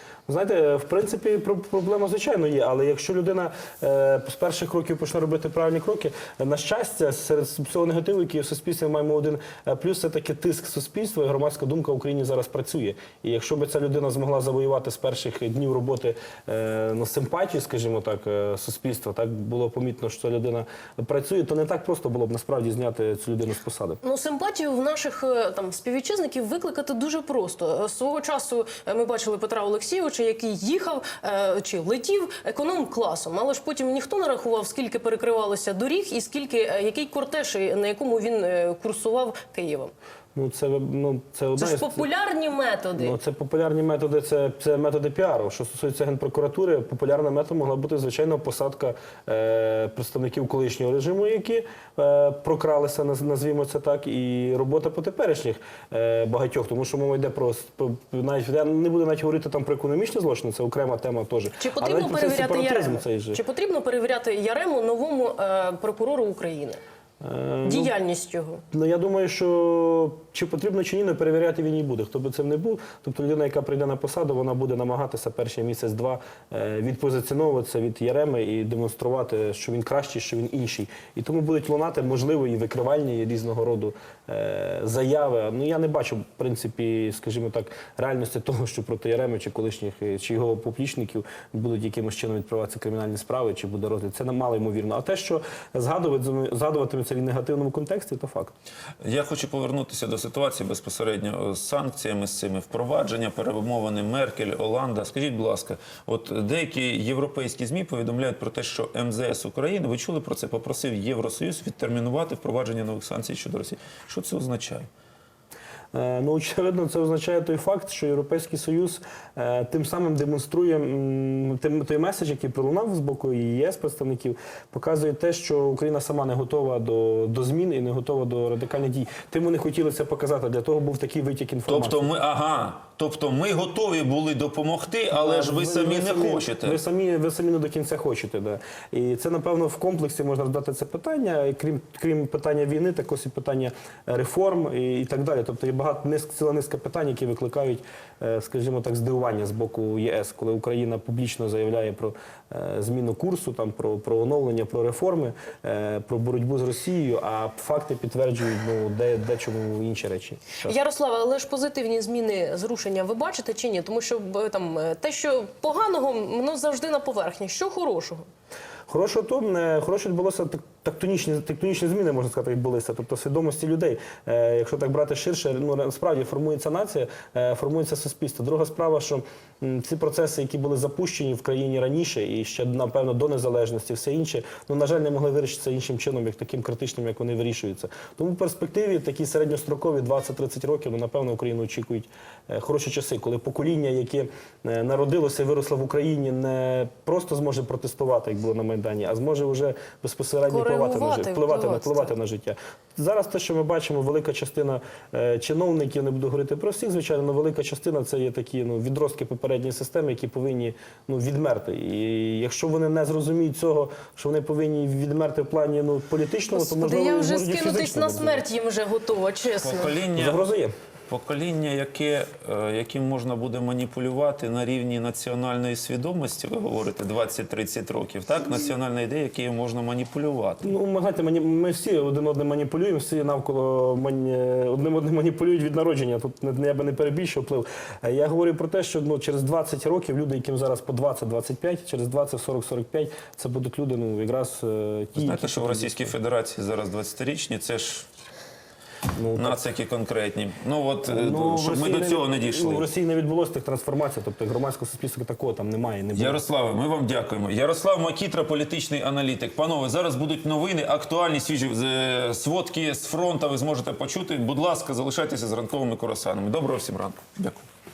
Знаєте, в принципі, про- проблема звичайно є, але якщо людина е, з перших кроків почне робити правильні кроки, е, на щастя, серед всього негативу, який в суспільстві маємо один е, плюс, це таки тиск суспільства і громадська думка в Україні зараз працює. І якщо б ця людина змогла завоювати з перших днів роботи е, ну, симпатію, скажімо так, е, суспільства, так було помітно, що ця людина працює, то не так просто було б насправді зняти цю людину з посади. Ну, симпатію в наших е, там співвітчизників викликати дуже просто. Е, Свого часу е, ми бачили Петра Олексійовича, який їхав е, чи летів економ-класом, але ж потім ніхто не рахував, скільки перекривалося доріг і скільки е, який кортеж, на якому він е, курсував Києвом. Ну це ну це одна Це ж популярні методи. Ну, це популярні методи, це, це методи піару. Що стосується генпрокуратури, популярним методом могла бути звичайно посадка е, представників колишнього режиму, які е, прокралися, назвімо це так, і робота по теперішніх е, багатьох, тому що мова йде про навіть я не буду навіть говорити там про економічні злочини, це окрема тема теж. Чи потрібно перевіряти Ярему? Чи потрібно перевіряти Ярему новому е, прокурору України? Е, Діяльність його. Ну я думаю, що чи потрібно чи ні, не перевіряти він і буде. Хто би цим не був. Тобто людина, яка прийде на посаду, вона буде намагатися перший місяць-два е, відпозиціонуватися від Яреми і демонструвати, що він кращий, що він інший. І тому будуть лунати можливо і викривальні і різного роду е, заяви. Ну я не бачу, в принципі, скажімо так, реальності того, що проти Яреми чи колишніх чи його поплічників будуть якимось чином відкриватися кримінальні справи, чи буде розгляд. Це мало ймовірно. А те, що згадувати згадуватиметься в негативному контексті, то факт. Я хочу повернутися до ситуації безпосередньо з санкціями, з цими впровадження, перемовини Меркель, Оланда. Скажіть, будь ласка, от деякі європейські змі повідомляють про те, що МЗС України, ви чули про це, попросив Євросоюз відтермінувати впровадження нових санкцій щодо Росії. Що це означає? Е, Ну, очевидно, це означає той факт, що Європейський Союз е, тим самим демонструє той меседж, який пролунав з боку ЄС представників, показує те, що Україна сама не готова до, до змін і не готова до радикальних дій. Тим вони хотіли це показати. Для того був такий витік інформації. Тобто ми, ага, тобто ми готові були допомогти, але ж ви самі не хочете. Ви самі, ви самі не до кінця хочете. Да. І це, напевно, в комплексі можна роздати це питання. Крім, крім питання війни, також і питання реформ і, і так далі. Тобто багато низк, ціла низка питань, які викликають, е, скажімо так, здивування з боку ЄС, коли Україна публічно заявляє про е, зміну курсу, там про, про оновлення, про реформи, е, про боротьбу з Росією, а факти підтверджують ну, де, де чому інші речі. Ярославе, але ж позитивні зміни зрушення ви бачите чи ні? Тому що там те, що поганого, воно завжди на поверхні. Що хорошого? Хорошого то не хороше відбулося тектонічні, тектонічні зміни, можна сказати, відбулися, тобто свідомості людей. Е, якщо так брати ширше, ну насправді формується нація, е, формується суспільство. Друга справа, що ці процеси, які були запущені в країні раніше, і ще напевно до незалежності, все інше, ну на жаль, не могли вирішитися іншим чином, як таким критичним, як вони вирішуються. Тому в перспективі такі середньострокові 20-30 років, ну напевно, Україну очікують е, хороші часи, коли покоління, яке е, народилося і виросло в Україні, не просто зможе протестувати, як було на Майдані, а зможе вже безпосередньо впливати на життя, впливати, на- впливати, на життя. Зараз те, що ми бачимо, велика частина е, чиновників, не буду говорити про всіх, звичайно, але велика частина це є такі ну, відростки попередньої системи, які повинні ну, відмерти. І якщо вони не зрозуміють цього, що вони повинні відмерти в плані ну, політичному, то Господи, можливо я вже скинутись на смерть їм вже готова, чесно. Покоління, Загроза є. Покоління, яке, е, яким можна буде маніпулювати на рівні національної свідомості, ви говорите 20-30 років, так? Національна ідея, якою можна маніпулювати. Ну, ми, знаєте, ми всі один одним маніпулюємо, всі навколо мані... одним одним маніпулюють від народження. Тут я би не перебільшив вплив. Е, Я говорю про те, що ну, через 20 років люди, яким зараз по 20-25, через 20, 40, 45, це будуть люди, ну, якраз е, ті, Знаєте, які що в Російській Федерації зараз 20-річні, це ж Ну, так. нацики конкретні. Ну от, е, Ну, щоб ми до цього не дійшли. в. Росії не відбулося тих трансформацій, тобто громадського суспільства такого там немає. Не було. Ярославе, ми вам дякуємо. Ярослав Макітра, політичний аналітик. Панове, зараз будуть новини, актуальні свіжі е, сводки з фронту. Ви зможете почути. Будь ласка, залишайтеся з ранковими коросанами. Доброго всім ранку. Дякую.